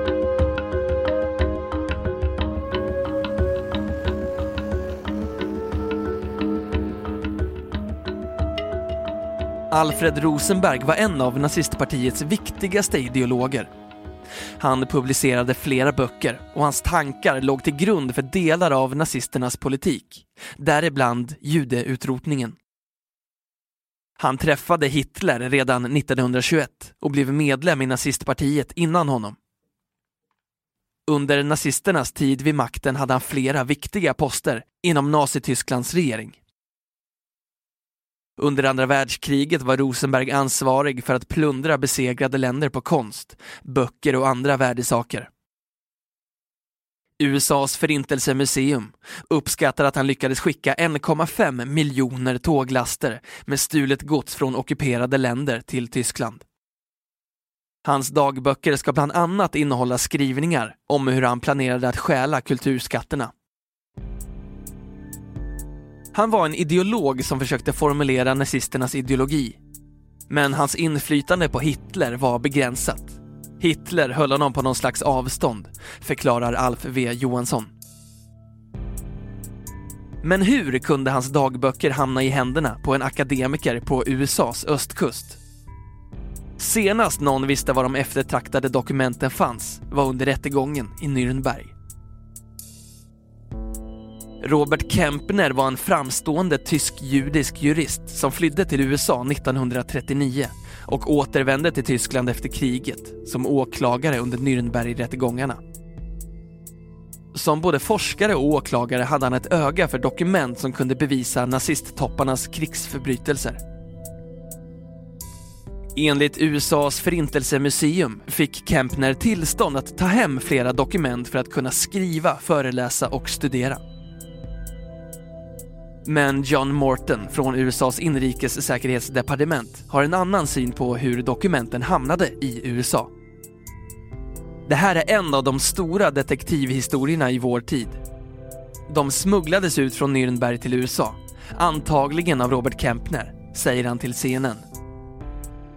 Alfred Rosenberg var en av nazistpartiets viktigaste ideologer han publicerade flera böcker och hans tankar låg till grund för delar av nazisternas politik, däribland judeutrotningen. Han träffade Hitler redan 1921 och blev medlem i nazistpartiet innan honom. Under nazisternas tid vid makten hade han flera viktiga poster inom Nazitysklands regering. Under andra världskriget var Rosenberg ansvarig för att plundra besegrade länder på konst, böcker och andra värdesaker. USAs förintelsemuseum uppskattar att han lyckades skicka 1,5 miljoner tåglaster med stulet gods från ockuperade länder till Tyskland. Hans dagböcker ska bland annat innehålla skrivningar om hur han planerade att stjäla kulturskatterna. Han var en ideolog som försökte formulera nazisternas ideologi. Men hans inflytande på Hitler var begränsat. Hitler höll honom på någon slags avstånd, förklarar Alf V Johansson. Men hur kunde hans dagböcker hamna i händerna på en akademiker på USAs östkust? Senast någon visste var de eftertraktade dokumenten fanns var under rättegången i Nürnberg. Robert Kempner var en framstående tysk-judisk jurist som flydde till USA 1939 och återvände till Tyskland efter kriget som åklagare under Nürnbergrättegångarna. Som både forskare och åklagare hade han ett öga för dokument som kunde bevisa nazisttopparnas krigsförbrytelser. Enligt USAs förintelsemuseum fick Kempner tillstånd att ta hem flera dokument för att kunna skriva, föreläsa och studera. Men John Morton från USAs inrikessäkerhetsdepartement har en annan syn på hur dokumenten hamnade i USA. Det här är en av de stora detektivhistorierna i vår tid. De smugglades ut från Nürnberg till USA, antagligen av Robert Kempner, säger han till CNN.